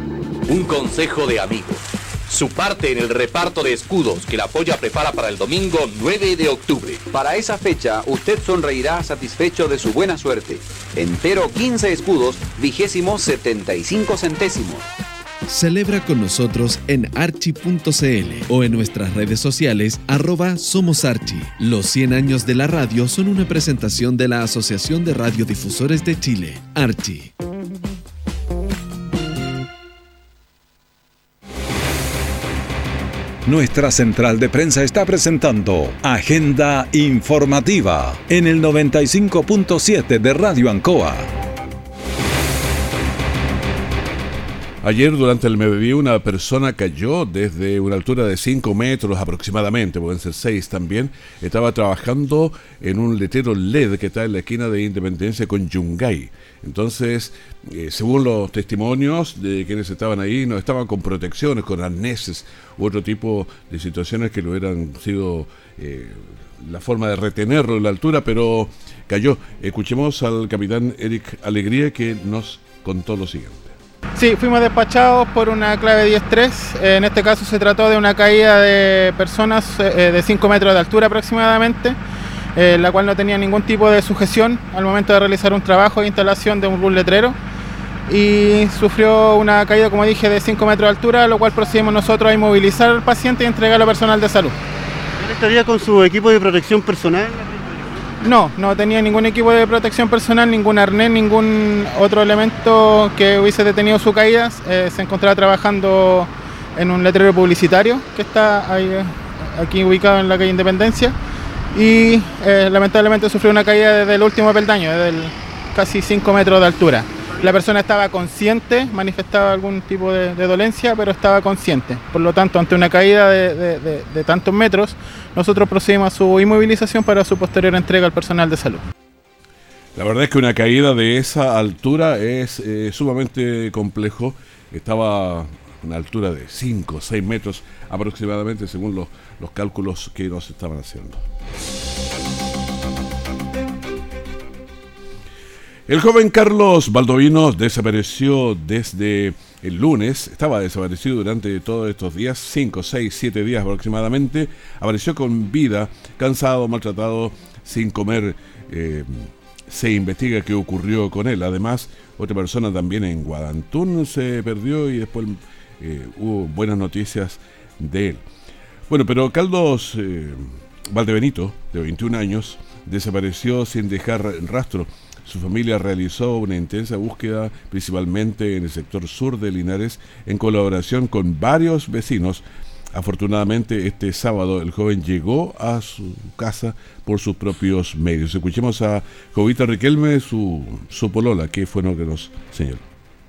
Un consejo de amigos. Su parte en el reparto de escudos que la polla prepara para el domingo 9 de octubre. Para esa fecha, usted sonreirá satisfecho de su buena suerte. Entero 15 escudos, vigésimo 75 centésimos. Celebra con nosotros en archi.cl o en nuestras redes sociales arroba Somos Archi. Los 100 años de la radio son una presentación de la Asociación de Radiodifusores de Chile, Archi. Nuestra central de prensa está presentando Agenda Informativa en el 95.7 de Radio Ancoa. Ayer durante el mediodía una persona cayó desde una altura de 5 metros aproximadamente, pueden ser 6 también. Estaba trabajando en un letrero LED que está en la esquina de Independencia con Yungay. Entonces, eh, según los testimonios de quienes estaban ahí, no estaban con protecciones, con arneses u otro tipo de situaciones que lo hubieran sido eh, la forma de retenerlo en la altura, pero cayó. Escuchemos al capitán Eric Alegría que nos contó lo siguiente. Sí, fuimos despachados por una clave 10-3. En este caso se trató de una caída de personas eh, de 5 metros de altura aproximadamente, eh, la cual no tenía ningún tipo de sujeción al momento de realizar un trabajo de instalación de un letrero. Y sufrió una caída, como dije, de 5 metros de altura, lo cual procedimos nosotros a inmovilizar al paciente y entregarlo a personal de salud. ¿Él estaría con su equipo de protección personal? No, no tenía ningún equipo de protección personal, ningún arnés, ningún otro elemento que hubiese detenido su caída. Eh, se encontraba trabajando en un letrero publicitario que está ahí, eh, aquí ubicado en la calle Independencia y eh, lamentablemente sufrió una caída desde el último peldaño, desde casi 5 metros de altura. La persona estaba consciente, manifestaba algún tipo de, dolencia, pero estaba consciente. Por lo tanto, ante una caída de, tantos metros, nosotros procedimos a su inmovilización para su posterior entrega al personal de salud. La verdad es que una caída de esa altura es eh, sumamente complejo. Estaba a una altura de 5 o 6 metros aproximadamente, según los, los cálculos que nos estaban haciendo. El joven Carlos Baldovino desapareció desde el lunes, estaba desaparecido durante todos estos días, 5, 6, 7 días aproximadamente, apareció con vida, cansado, maltratado, sin comer. Eh, se investiga qué ocurrió con él. Además, otra persona también en Guadantún se perdió y después eh, hubo buenas noticias de él. Bueno, pero Carlos eh, Valdebenito, de 21 años, desapareció sin dejar rastro. Su familia realizó una intensa búsqueda principalmente en el sector sur de Linares en colaboración con varios vecinos. Afortunadamente este sábado el joven llegó a su casa por sus propios medios. Escuchemos a Jovita Riquelme, su, su polola, que fue lo que nos señaló.